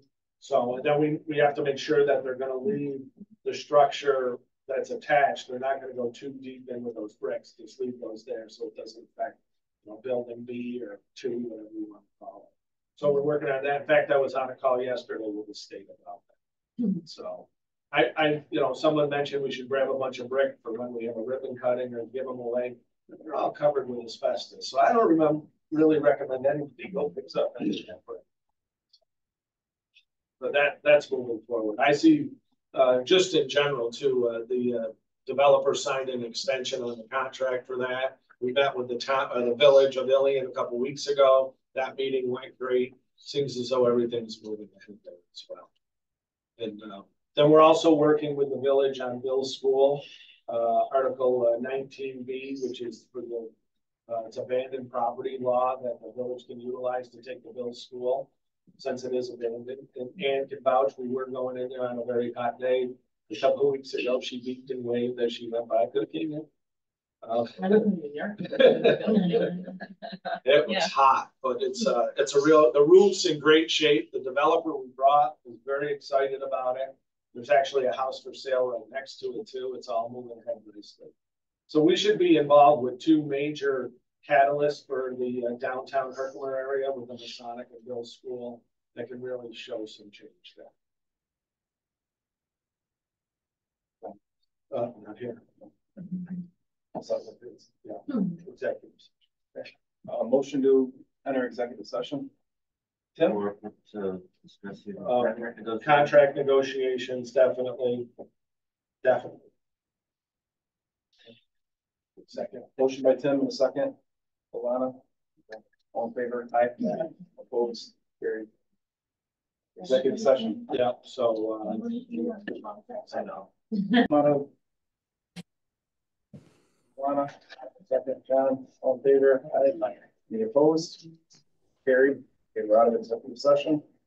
So then we, we have to make sure that they're gonna leave the structure that's attached. They're not gonna go too deep in with those bricks, just leave those there so it doesn't affect, you know, building B or two, whatever you want to call it. So we're working on that. In fact, I was on a call yesterday with the state about that. Mm-hmm. So I, I, you know, someone mentioned we should grab a bunch of brick for when we have a ribbon cutting or give them away. They're all covered with asbestos, so I don't remember, really recommend anybody go fix up any of that brick. But that, that's moving forward. I see, uh, just in general too, uh, the, uh, developer signed an extension on the contract for that. We met with the town, uh, the village of Ilion a couple weeks ago. That meeting went great. Seems as though everything's moving ahead there as well. And, uh, then we're also working with the village on Bill's School, Article nineteen B, which is for the, it's abandoned property law that the village can utilize to take the Bill's School. Since it is abandoned, and Ann can vouch, we were going in there on a very hot day. A couple of weeks ago, she beeped and waved as she went by, could have came in. Uh, I live in New York. It was Yeah. hot, but it's, uh, it's a real, the roof's in great shape. The developer we brought is very excited about it. There's actually a house for sale right next to it too. It's all moving ahead nicely. So we should be involved with two major catalysts for the uh, downtown Herkimer area with the Masonic and Bill School that can really show some change there. Uh, not here. Yeah, executives. Uh, motion to enter executive session. Tim? To discuss the Um, contract negotiation. Contract negotiations, definitely. Definitely. Second. Motion by Tim and a second. Alana. All in favor? Aye. Opposed? Carried. Executive session. Yeah, so, uh, I know. Alana. Alana, second, John, all in favor? Aye. Any opposed? Carried. Okay, we're out of executive session.